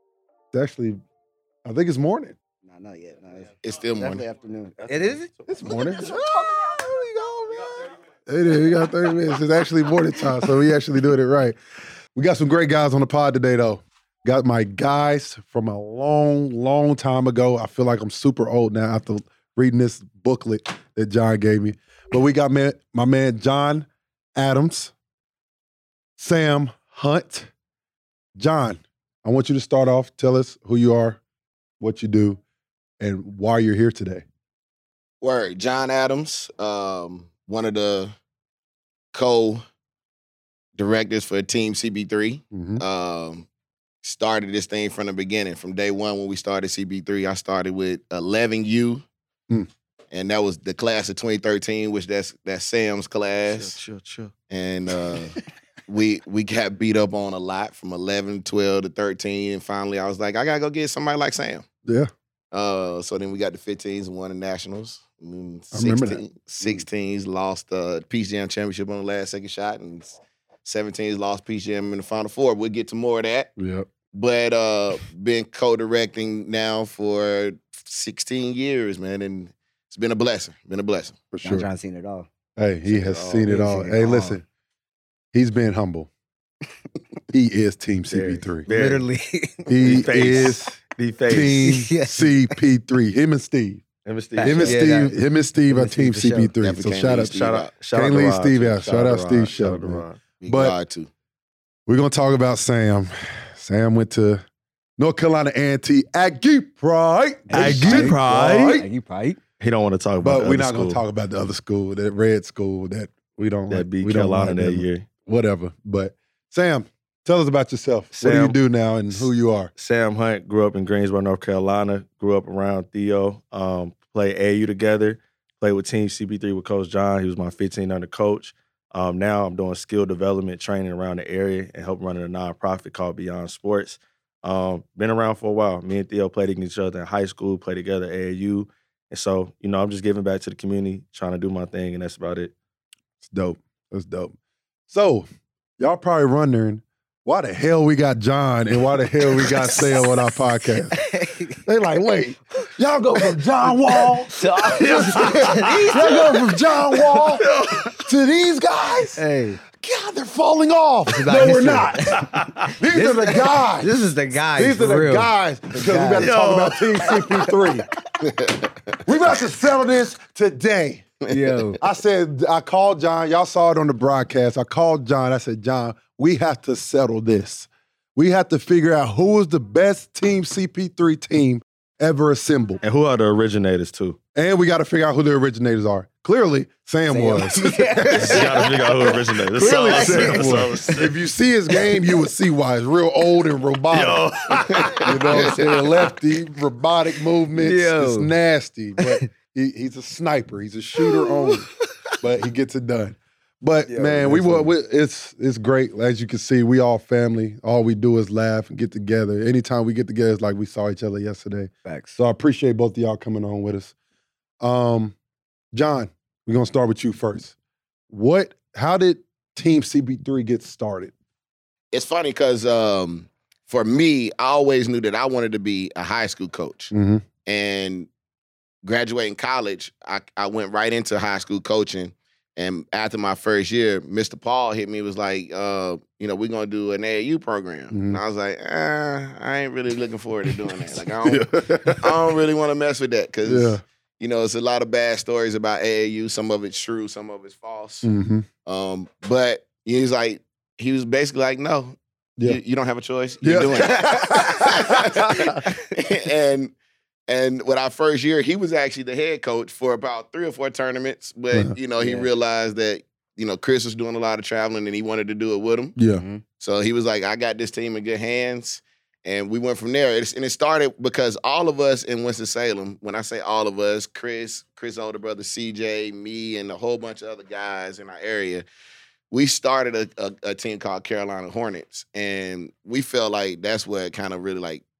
It's actually, I think it's morning. No, not yet. No, it's It's still definitely morning. afternoon. It is? It's morning. It is. We got 30 minutes. It's actually morning time, so we actually doing it right. We got some great guys on the pod today, though. Got my guys from a long, long time ago. I feel like I'm super old now after reading this booklet that John gave me. But we got man, my man John Adams, Sam Hunt. John, I want you to start off. Tell us who you are, what you do, and why you're here today. Word. John Adams, um, one of the co directors for Team CB3. Mm-hmm. Um, started this thing from the beginning. From day one when we started CB3, I started with 11U. Mm. And that was the class of 2013, which that's that's Sam's class. Chill, chill, and uh, we we got beat up on a lot from 11 12 to 13 and finally i was like i gotta go get somebody like sam Yeah. uh, so then we got the 15s and won the nationals and then I remember 16 16s lost uh, peace jam championship on the last second shot and 17s lost peace jam in the final four we'll get to more of that Yep. but uh been co-directing now for 16 years man and it's been a blessing been a blessing For John sure. John seen it all. Hey, he Seen has it all. seen it He's all. Oh, seen it Hey, all. listen, he's been humble. he is Team Very, CP3. very- Yeah. Literally. He He is face. The Team face. Yeah. CP3. Him and Steve. Him and Steve. Yeah, Him and Steve. that- him and Steve him are and Team Steve for sure. CP3. Definitely So can't shout leave out. Steve Shout out, shout out, Can't to leave Rod, Steve too. out. Shout out to Steve Rod, Shelton, to man. Rod. Big But- God, too. We're gonna talk about Sam. Sam went to North Carolina A&T Aggie Pride. Aggie Shit. Pride. you Pike. He don't want to talk about. But we're not gonna talk about the other school, that red school that we don't like. that beat we don't like Carolina that them. year. Whatever. But Sam, tell us about yourself. what do Sam- you do now and who you are? Sam Hunt grew up in Greensboro, North Carolina. Grew up around Theo. Um, played AU together. Played with Team CP3 with Coach John. He was my 15 under coach. Um, now I'm doing skill development training around the area and help running a nonprofit called Beyond Sports. Um, been around for a while. Me and Theo played against each other in high school. Played together at AAU. And so, you know, I'm just giving back to the community, trying to do my thing, and that's about it. It's dope. That's dope. So, y'all probably wondering why the hell we got John and why the hell we got Sam on our podcast. They like, wait, y'all go from John Wall, y'all go from John Wall to these guys. hey, God, they're falling off. not No, we're history. not. These are the guys. This is the guys. These are for the real. guys because we about to talk about Team CP3. we about to settle this today. Yo. I said, I called John. Y'all saw it on the broadcast. I called John. I said, John, we have to settle this. We have to figure out who is the best Team CP3 team ever assembled. And who are the originators too? And we got to figure out who the originators are. Clearly, Sam, Sam. was. You gotta figure out who originated. That's Clearly, all I'm saying. Sam That's all I'm was. saying. If you see his game, you would see why. It's real old and robotic. You know what I'm saying? Lefty, robotic movements. Yo. It's nasty. But he, he's a sniper. He's a shooter only. But he gets it done. But Yeah, man, we, wa- absolutely. we it's it's great. As you can see, we all family. All we do is laugh and get together. Anytime we get together, it's like we saw each other yesterday. Facts. So I appreciate both of y'all coming on with us. Um, John, we're gonna start with you first. What? How did Team CB3 get started? it's funny because um, for me, I always knew that I wanted to be a high school coach. Mm-hmm. And graduating college, I, I went right into high school coaching. And after my first year, Mr. Paul hit me and was like, uh, you know, we're gonna do an AAU program. Mm-hmm. And I was like, ah, I ain't really looking forward to doing that. Like I don't, I don't really want to mess with that because Yeah. you know it's a lot of bad stories about AAU. Some of it's true, some of it's false. Mm-hmm. Um, but he was like, he was basically like, no, Yeah. you, you don't have a choice. Yeah. You're doing it. and and with our first year, he was actually the head coach for about three or four tournaments. But Uh-huh. you know, he Yeah. realized that you know Chris was doing a lot of traveling and he wanted to do it with him. Yeah. Mm-hmm. So he was like, I got this team in good hands. And we went from there. It's, and it started because all of us in Winston-Salem, when I say all of us, Chris, Chris' older brother, CJ, me, and a whole bunch of other guys in our area, we started a, a, a team called Carolina Hornets. And we felt like that's what kind of really like